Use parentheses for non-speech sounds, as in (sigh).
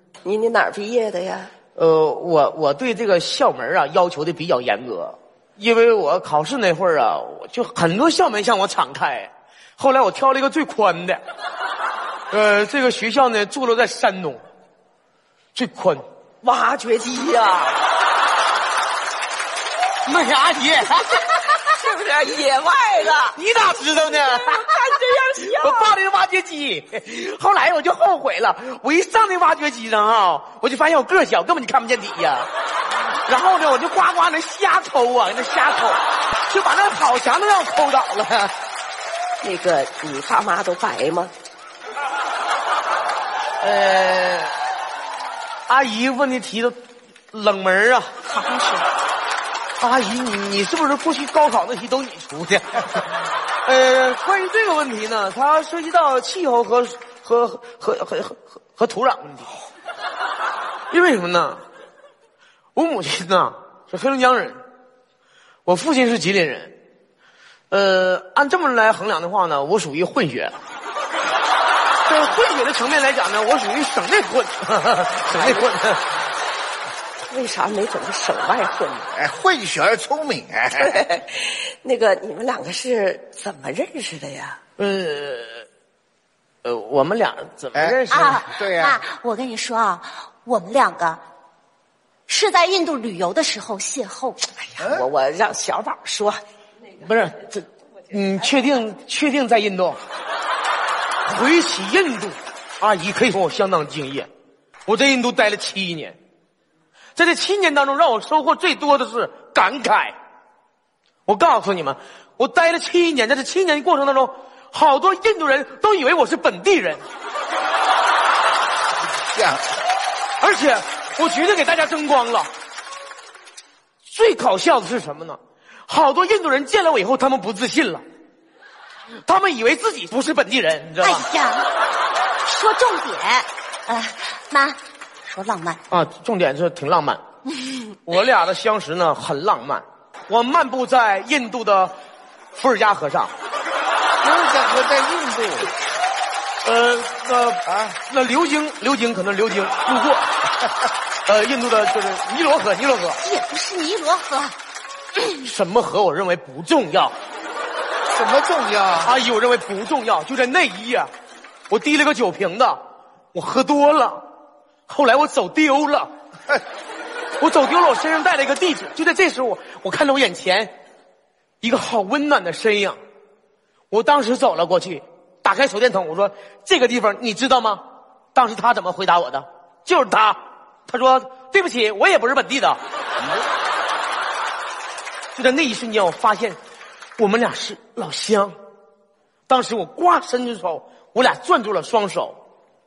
你你哪儿毕业的呀？呃，我我对这个校门啊要求的比较严格，因为我考试那会儿啊，我就很多校门向我敞开，后来我挑了一个最宽的，呃，这个学校呢坐落在山东，最宽。挖掘机呀、那是阿姨，是不不是野外的？你咋知道呢？看这样我像。抱的挖掘机，后来我就后悔了。我一上那挖掘机上啊，我就发现我个儿小，根本就看不见底呀、然后呢，我就呱呱那瞎抠啊，那瞎抠，就把那好墙都让我抠倒了。那个，你爸妈都白吗？呃，阿姨问的题都冷门儿啊。好像是。阿姨，你你是不是过去高考那题都你出的？ (laughs) 呃，关于这个问题呢，它涉及到气候和和和和和和和土壤问题。因为什么呢？我母亲呢是黑龙江人，我父亲是吉林人。呃，按这么来衡量的话呢，我属于混血。在混血的层面来讲呢，我属于省内混， (laughs) 省内混。为啥没整个省外混呢？ (laughs) 哎，混血儿聪明 (laughs) 哎，那个，你们两个是怎么认识的呀？呃，呃，我们俩怎么哎认识的？啊，对呀妈，我跟你说啊，我们两个是在印度旅游的时候邂逅。哎我我让小宝说，不是这，你确定确定在印度？回起印度，阿姨可以说我相当敬业。我在印度待了七年，在这七年当中，让我收获最多的是感慨。我告诉你们，我待了七年，在这七年过程当中，好多印度人都以为我是本地人，像而且我绝对给大家争光了。最搞笑的是什么呢？好多印度人见了我以后，他们不自信了，他们以为自己不是本地人，你知道哎吧？呀，说重点，呃，妈，多浪漫。啊，重点是挺浪漫。 (laughs) 我俩的相识呢很浪漫，我漫步在印度的伏尔加河上，刘小河在印度呃，那啊，那流经流经可能流经路过， (laughs) 呃，印度的就是尼罗河，尼罗河也不是尼罗河，什么河我认为不重要，什么重要？阿姨我认为不重要，就在那一夜，我提了个酒瓶子，我喝多了，后来我走丢了。我走丢了，我身上带了一个地址。就在这时候，我我看到我眼前一个好温暖的身影，我当时走了过去，打开手电筒，我说：“这个地方你知道吗？”当时他怎么回答我的？就是他，他说：“对不起，我也不是本地的。”就在那一瞬间，我发现我们俩是老乡。当时我呱伸出手，我俩攥住了双手。